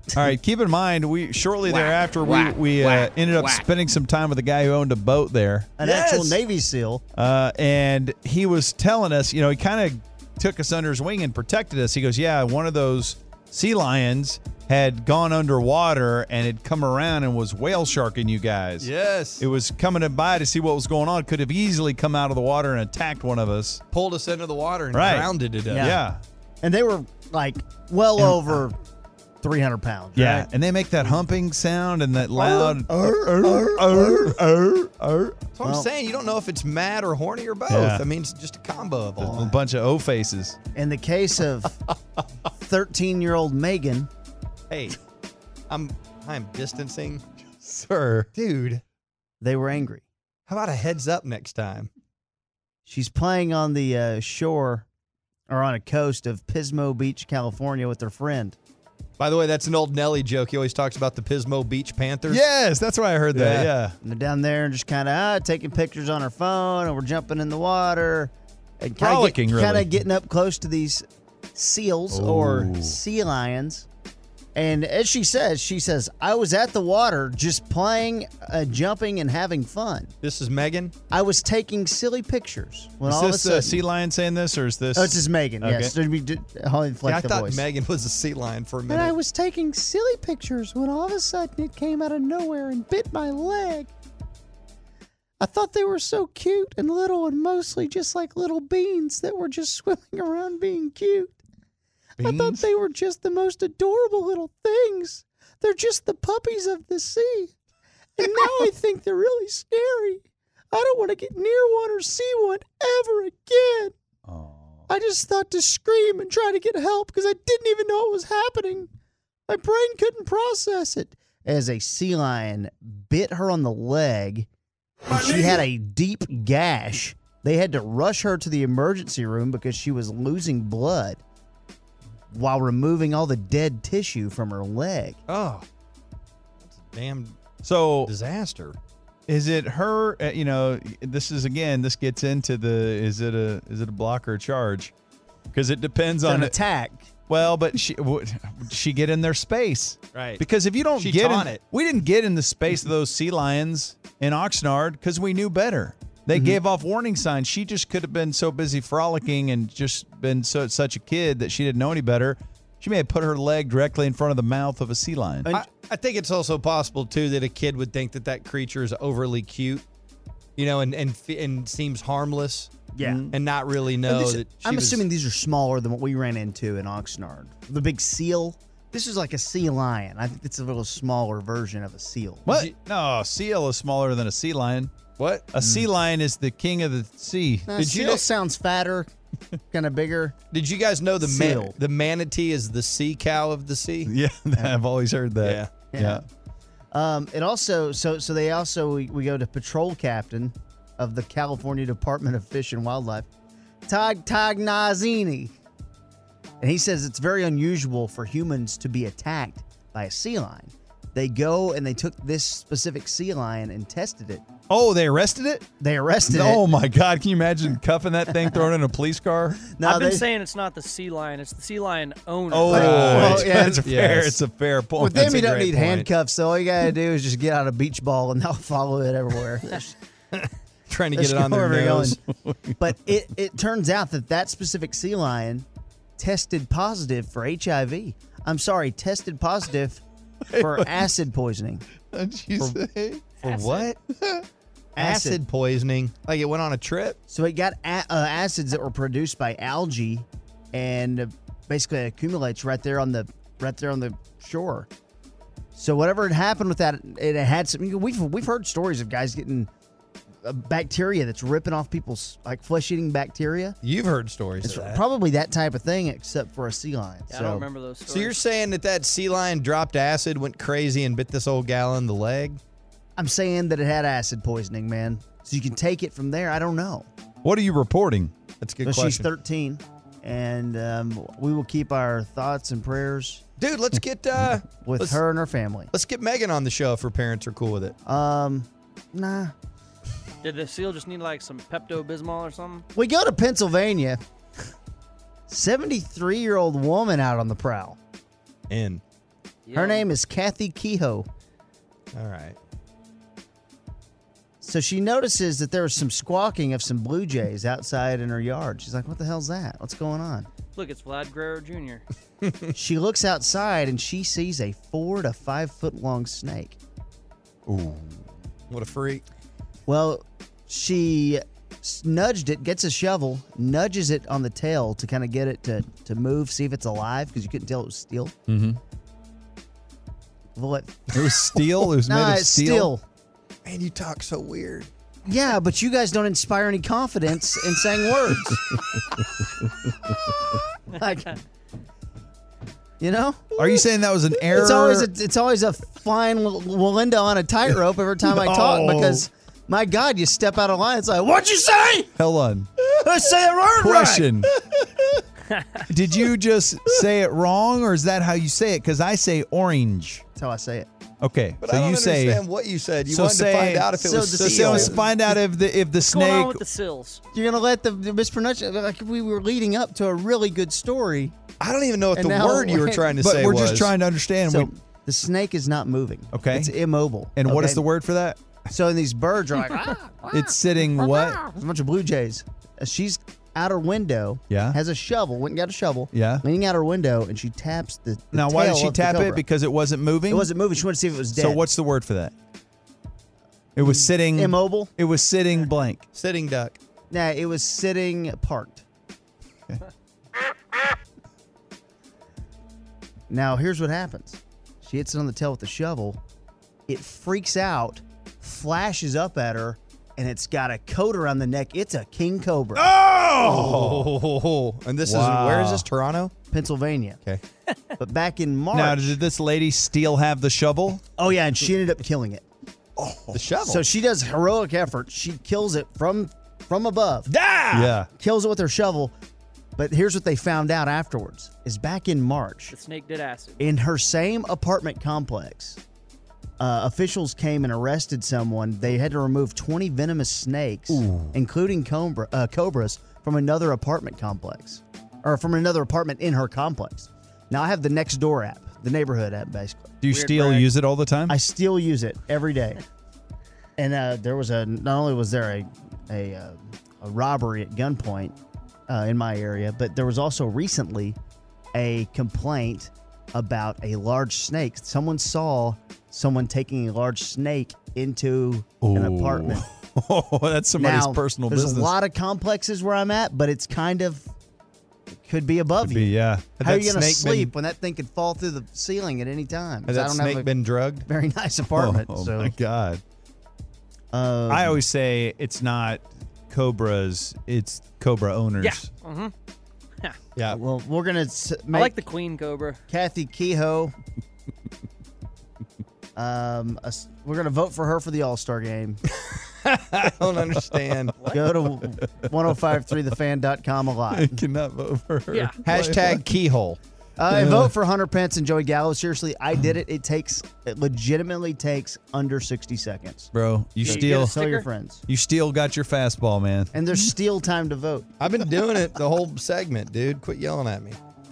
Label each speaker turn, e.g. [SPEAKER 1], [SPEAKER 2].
[SPEAKER 1] right, keep in mind, we shortly thereafter we, we uh, ended up spending some time with a guy who owned a boat there,
[SPEAKER 2] An actual Navy SEAL.
[SPEAKER 1] uh, and he was telling us, you know, he kind of took us under his wing and protected us. He goes, "Yeah, one of those sea lions had gone underwater and had come around and was whale sharking you guys.
[SPEAKER 3] Yes.
[SPEAKER 1] It was coming in by to see what was going on. Could have easily come out of the water and attacked one of us.
[SPEAKER 3] pulled us into the water and
[SPEAKER 1] Right.
[SPEAKER 3] grounded it up.
[SPEAKER 2] Yeah.
[SPEAKER 1] Yeah,
[SPEAKER 2] and they were like well over 300 pounds.
[SPEAKER 1] yeah.
[SPEAKER 2] right?
[SPEAKER 1] And they make that humping sound and that loud.
[SPEAKER 3] That's what I'm
[SPEAKER 2] Well-
[SPEAKER 3] saying. You don't know if it's mad or horny or both.
[SPEAKER 1] Yeah.
[SPEAKER 3] I mean, it's just a combo of
[SPEAKER 1] A
[SPEAKER 3] all.
[SPEAKER 1] bunch of O faces.
[SPEAKER 2] In the case of 13 year old Megan,
[SPEAKER 3] Hey, I'm I'm distancing,
[SPEAKER 1] Sir.
[SPEAKER 3] dude.
[SPEAKER 2] they were angry.
[SPEAKER 3] How about a heads up next time?
[SPEAKER 2] She's playing on the uh, shore or on a coast of Pismo Beach, California, with her friend.
[SPEAKER 3] By the way, that's an old Nelly joke. He always talks about the Pismo Beach Panthers.
[SPEAKER 1] Yes, that's why I heard that. Yeah.
[SPEAKER 2] And they're down there and just kind of ah, taking pictures on her phone, and we're jumping in the water and kind of
[SPEAKER 1] Frolicking, really.
[SPEAKER 2] kind of getting up close to these seals or sea lions. And as she says, she says, "I was at the water, just playing, uh, jumping, and having fun.
[SPEAKER 3] This is Megan.
[SPEAKER 2] I was taking silly pictures when
[SPEAKER 1] Is
[SPEAKER 2] all
[SPEAKER 1] this
[SPEAKER 2] of a
[SPEAKER 1] uh,
[SPEAKER 2] sudden."
[SPEAKER 1] Sea Lion saying this, or is this?
[SPEAKER 2] oh, it's just Megan.
[SPEAKER 1] Okay.
[SPEAKER 2] Yes, there'd be d- Holly Fleck
[SPEAKER 3] Yeah, I
[SPEAKER 2] the
[SPEAKER 3] thought
[SPEAKER 2] voice.
[SPEAKER 3] Megan was a sea lion for a minute.
[SPEAKER 2] and I was taking silly pictures when all of a sudden it came out of nowhere and bit my leg. I thought they were so cute and little and mostly just like little beans that were just swimming around being cute. I thought
[SPEAKER 1] Beans?
[SPEAKER 2] they were just the most adorable little things. They're just the puppies of the sea. And now I think they're really scary. I don't want to get near one or see one ever again. I just thought to scream and try to get help because I didn't even know what was happening. My brain couldn't process it. As a sea lion bit her on the leg, and she had a deep gash. They had to rush her to the emergency room because she was losing blood while removing all the dead tissue from her leg.
[SPEAKER 3] Oh, that's a damn
[SPEAKER 1] so
[SPEAKER 3] disaster.
[SPEAKER 1] Is it her? Uh, you know, this is again. This gets into the is it a is it a block or a charge? Because it depends
[SPEAKER 2] It's
[SPEAKER 1] on
[SPEAKER 2] an
[SPEAKER 1] it-
[SPEAKER 2] attack.
[SPEAKER 1] Well, but she would she get in their space,
[SPEAKER 2] Right.
[SPEAKER 1] Because if you don't
[SPEAKER 3] She
[SPEAKER 1] get
[SPEAKER 3] taught
[SPEAKER 1] in,
[SPEAKER 3] it.
[SPEAKER 1] we didn't get in the space of those sea lions in Oxnard because we knew better. They gave off warning signs. She just could have been so busy frolicking and just been so such a kid that she didn't know any better. She may have put her leg directly in front of the mouth of a sea lion.
[SPEAKER 3] I, I think it's also possible too that a kid would think that that creature is overly cute, you know, and and f- and seems harmless. Mm-hmm.
[SPEAKER 2] Yeah.
[SPEAKER 3] and not really know
[SPEAKER 2] This-
[SPEAKER 3] that. She
[SPEAKER 2] I'm
[SPEAKER 3] was-
[SPEAKER 2] assuming these are smaller than what we ran into in Oxnard. The big seal. This is like a sea lion. I think it's a little smaller version of a seal.
[SPEAKER 1] what? No, seal is smaller than a sea lion.
[SPEAKER 3] what
[SPEAKER 1] A sea lion is the king of the sea.
[SPEAKER 2] Nah,
[SPEAKER 3] Did you
[SPEAKER 2] seal
[SPEAKER 3] know-
[SPEAKER 2] sounds fatter, kind of bigger.
[SPEAKER 3] did you guys know? The man,
[SPEAKER 2] Seal.
[SPEAKER 3] the manatee is the sea cow of the sea.
[SPEAKER 1] Yeah, I've always heard that.
[SPEAKER 2] Yeah. Um, it also so so they also we, we go to patrol captain of the California Department of Fish and Wildlife, Tag Tagnazzini, and he says it's very unusual for humans to be attacked by a sea lion. They go and they took this specific sea lion and tested it.
[SPEAKER 1] Oh, they arrested it?
[SPEAKER 2] They arrested
[SPEAKER 1] Oh
[SPEAKER 2] it.
[SPEAKER 1] my God! Can you imagine cuffing that thing, throwing it in a police car?
[SPEAKER 2] Now
[SPEAKER 4] I've been
[SPEAKER 2] they-
[SPEAKER 4] saying it's not the sea lion; it's the sea lion owner.
[SPEAKER 1] Oh,
[SPEAKER 2] well,
[SPEAKER 1] it's,
[SPEAKER 2] yeah,
[SPEAKER 1] it's a
[SPEAKER 3] yes.
[SPEAKER 1] fair. It's a fair point.
[SPEAKER 2] with them
[SPEAKER 1] That's a
[SPEAKER 2] you don't
[SPEAKER 1] great
[SPEAKER 2] need
[SPEAKER 1] point.
[SPEAKER 2] handcuffs, so all you gotta do is just get out a beach ball and they'll follow it everywhere.
[SPEAKER 3] Trying to
[SPEAKER 2] Let's
[SPEAKER 3] get it on
[SPEAKER 2] go
[SPEAKER 3] their
[SPEAKER 2] wherever you're
[SPEAKER 3] nose.
[SPEAKER 2] going. but it, it turns out that that specific sea lion tested positive for HIV. I'm sorry, tested positive for acid poisoning.
[SPEAKER 1] Did you say?
[SPEAKER 3] For what?
[SPEAKER 2] Acid.
[SPEAKER 3] Acid poisoning. Like it went on a trip.
[SPEAKER 2] So it got a- uh, acids that were produced by algae, and uh, basically accumulates right there on the right there on the shore. So whatever had happened with that, it had some. We've we've heard stories of guys getting uh, bacteria that's ripping off people's like flesh eating bacteria.
[SPEAKER 3] You've heard stories.
[SPEAKER 2] It's
[SPEAKER 3] of that.
[SPEAKER 2] probably that type of thing, except for a sea lion. so.
[SPEAKER 4] Yeah, I don't remember those. Stories.
[SPEAKER 3] so you're saying that that sea lion dropped acid, went crazy, and bit this old gal in the leg?
[SPEAKER 2] I'm saying that it had acid poisoning, man. So you can take it from there. I don't know.
[SPEAKER 1] What are you reporting?
[SPEAKER 3] That's a good
[SPEAKER 2] But
[SPEAKER 3] question.
[SPEAKER 2] she's 13, and um, we will keep our thoughts and prayers
[SPEAKER 3] Dude, let's get uh,
[SPEAKER 2] with
[SPEAKER 3] let's,
[SPEAKER 2] her and her family.
[SPEAKER 3] Let's get Megan on the show if her parents are cool with it.
[SPEAKER 2] Um, nah.
[SPEAKER 4] Did the seal just need like some Pepto Bismol or something?
[SPEAKER 2] We go to Pennsylvania. 73 year old woman out on the prowl.
[SPEAKER 3] In.
[SPEAKER 4] Yeah.
[SPEAKER 2] Her name is Kathy Kehoe.
[SPEAKER 3] All right.
[SPEAKER 2] So she notices that there was some squawking of some blue jays outside in her yard. She's like, What the hell's that? What's going on?
[SPEAKER 4] Look, it's Vlad Guerrero Jr.
[SPEAKER 2] She looks outside and she sees a four to five foot long snake.
[SPEAKER 3] What a freak.
[SPEAKER 2] Well, she s- nudged it, gets a shovel, nudges it on the tail to kind of get it to, to move, see if it's alive, because you couldn't tell it was steel. Mm-hmm. Well, it,
[SPEAKER 1] It was steel. It was
[SPEAKER 2] nah,
[SPEAKER 1] made of
[SPEAKER 2] it's
[SPEAKER 1] steel.
[SPEAKER 2] steel.
[SPEAKER 3] Man, you talk so weird.
[SPEAKER 2] Yeah, but you guys don't inspire any confidence in saying words. like, you know?
[SPEAKER 1] Are you saying that was an error?
[SPEAKER 2] It's always a, it's always a flying Wel- Walenda on a tightrope every time I talk
[SPEAKER 1] No.
[SPEAKER 2] because my God, you step out of line. It's like, what'd you say?
[SPEAKER 1] Hold on.
[SPEAKER 2] I say a word right.
[SPEAKER 1] Question. Did you just say it wrong, or is that how you say it? Because I say orange.
[SPEAKER 2] That's how I say it.
[SPEAKER 1] Okay,
[SPEAKER 3] But
[SPEAKER 1] so
[SPEAKER 3] I don't
[SPEAKER 1] you say.
[SPEAKER 3] understand what you said. You
[SPEAKER 1] so
[SPEAKER 3] wanted
[SPEAKER 1] say-
[SPEAKER 3] to find out if it
[SPEAKER 2] so
[SPEAKER 3] was
[SPEAKER 2] the
[SPEAKER 1] so say,
[SPEAKER 3] seal.
[SPEAKER 1] let's find out if the if the
[SPEAKER 4] What's going on
[SPEAKER 1] snake.
[SPEAKER 4] with the seals?
[SPEAKER 2] You're gonna let the, the mispronunciation like if we were leading up to a really good story.
[SPEAKER 3] I don't even know what
[SPEAKER 2] And
[SPEAKER 3] the
[SPEAKER 2] now-
[SPEAKER 3] word you were trying to
[SPEAKER 1] but
[SPEAKER 3] say
[SPEAKER 1] we're
[SPEAKER 3] was.
[SPEAKER 1] just trying to understand.
[SPEAKER 2] So
[SPEAKER 1] we-
[SPEAKER 2] the snake is not moving.
[SPEAKER 1] Okay.
[SPEAKER 2] it's immobile.
[SPEAKER 1] and what
[SPEAKER 2] okay?
[SPEAKER 1] is the word for that?
[SPEAKER 2] So these birds are like "Ah."
[SPEAKER 1] It's sitting what?
[SPEAKER 2] There's a bunch of blue jays. Uh, She's out her window.
[SPEAKER 1] Yeah.
[SPEAKER 2] has a shovel. Went and got a shovel.
[SPEAKER 1] Yeah.
[SPEAKER 2] leaning out her window and she taps the. the
[SPEAKER 1] Now, why did
[SPEAKER 2] tail
[SPEAKER 1] she
[SPEAKER 2] of the
[SPEAKER 1] tap it?
[SPEAKER 2] cobra.
[SPEAKER 1] Because it wasn't moving.
[SPEAKER 2] it wasn't moving. She wanted to see if it was dead. Mm.
[SPEAKER 1] So what's the word for that? It was sitting
[SPEAKER 2] immobile?
[SPEAKER 1] It was sitting blank.
[SPEAKER 3] Sitting duck.
[SPEAKER 2] Nah, it was sitting parked. now here's what happens. She hits it on the tail with the shovel. It freaks out, flashes up at her, and it's got a coat around the neck. It's a king cobra,
[SPEAKER 3] Oh. And this is where is this? Toronto?
[SPEAKER 2] Pennsylvania.
[SPEAKER 3] Okay.
[SPEAKER 2] But back in March,
[SPEAKER 1] Now, did this lady still have the shovel?
[SPEAKER 2] oh yeah, and she ended up killing it.
[SPEAKER 3] The shovel.
[SPEAKER 2] So she does heroic effort. She kills it from from above.
[SPEAKER 1] Yeah.
[SPEAKER 2] kills it with her shovel. But here's what they found out afterwards: is back in March,
[SPEAKER 4] The snake did acid.
[SPEAKER 2] in her same apartment complex, uh, officials came and arrested someone, they had to remove 20 venomous snakes, including cobra, uh, cobras, from another apartment complex or from another apartment in her complex. Now I have the next door app, the neighborhood app, basically.
[SPEAKER 1] Do you still
[SPEAKER 4] brag.
[SPEAKER 1] use it all the time?
[SPEAKER 2] I still use it every day. and uh, there was a not only was there a a, uh, a robbery at gunpoint uh, in my area, but there was also recently a complaint about a large snake. Someone saw someone taking a large snake into an
[SPEAKER 1] Ooh.
[SPEAKER 2] apartment.
[SPEAKER 1] oh, that's somebody's
[SPEAKER 2] now,
[SPEAKER 1] personal
[SPEAKER 2] there's
[SPEAKER 1] business.
[SPEAKER 2] a lot of complexes where I'm at, but it's kind of could be above
[SPEAKER 1] Be,
[SPEAKER 2] you.
[SPEAKER 1] yeah. Had
[SPEAKER 2] How are
[SPEAKER 1] that
[SPEAKER 2] you gonna
[SPEAKER 1] snake been-
[SPEAKER 2] sleep when that thing could fall through the ceiling at any time? 'Cause
[SPEAKER 1] Has
[SPEAKER 2] I
[SPEAKER 1] that
[SPEAKER 2] don't
[SPEAKER 1] snake
[SPEAKER 2] have a
[SPEAKER 1] been drugged?
[SPEAKER 2] very nice apartment.
[SPEAKER 1] Oh,
[SPEAKER 2] so
[SPEAKER 1] my god!
[SPEAKER 2] um,
[SPEAKER 1] I always say it's not cobras; it's cobra owners.
[SPEAKER 4] Yeah. Mm-hmm.
[SPEAKER 1] yeah.
[SPEAKER 2] Uh, Well, we're gonna s-
[SPEAKER 4] I
[SPEAKER 2] make
[SPEAKER 4] like the queen cobra.
[SPEAKER 2] Kathy Kehoe. um, a s- we're gonna vote for her for the All Star game.
[SPEAKER 3] I don't understand.
[SPEAKER 2] Go to 1053thefan.com a lot.
[SPEAKER 1] I cannot vote for her.
[SPEAKER 4] Yeah.
[SPEAKER 3] Hashtag keyhole.
[SPEAKER 2] Uh, and vote for Hunter Pence and Joey Gallo. Seriously, I did it. It takes, it legitimately takes under 60 seconds.
[SPEAKER 1] bro, you
[SPEAKER 4] Yeah, you
[SPEAKER 1] still
[SPEAKER 4] get a
[SPEAKER 2] Tell your
[SPEAKER 4] Sticker?
[SPEAKER 2] friends.
[SPEAKER 1] you still got your fastball, man.
[SPEAKER 2] And there's still time to vote.
[SPEAKER 3] I've been doing it the whole segment, dude. Quit yelling at me.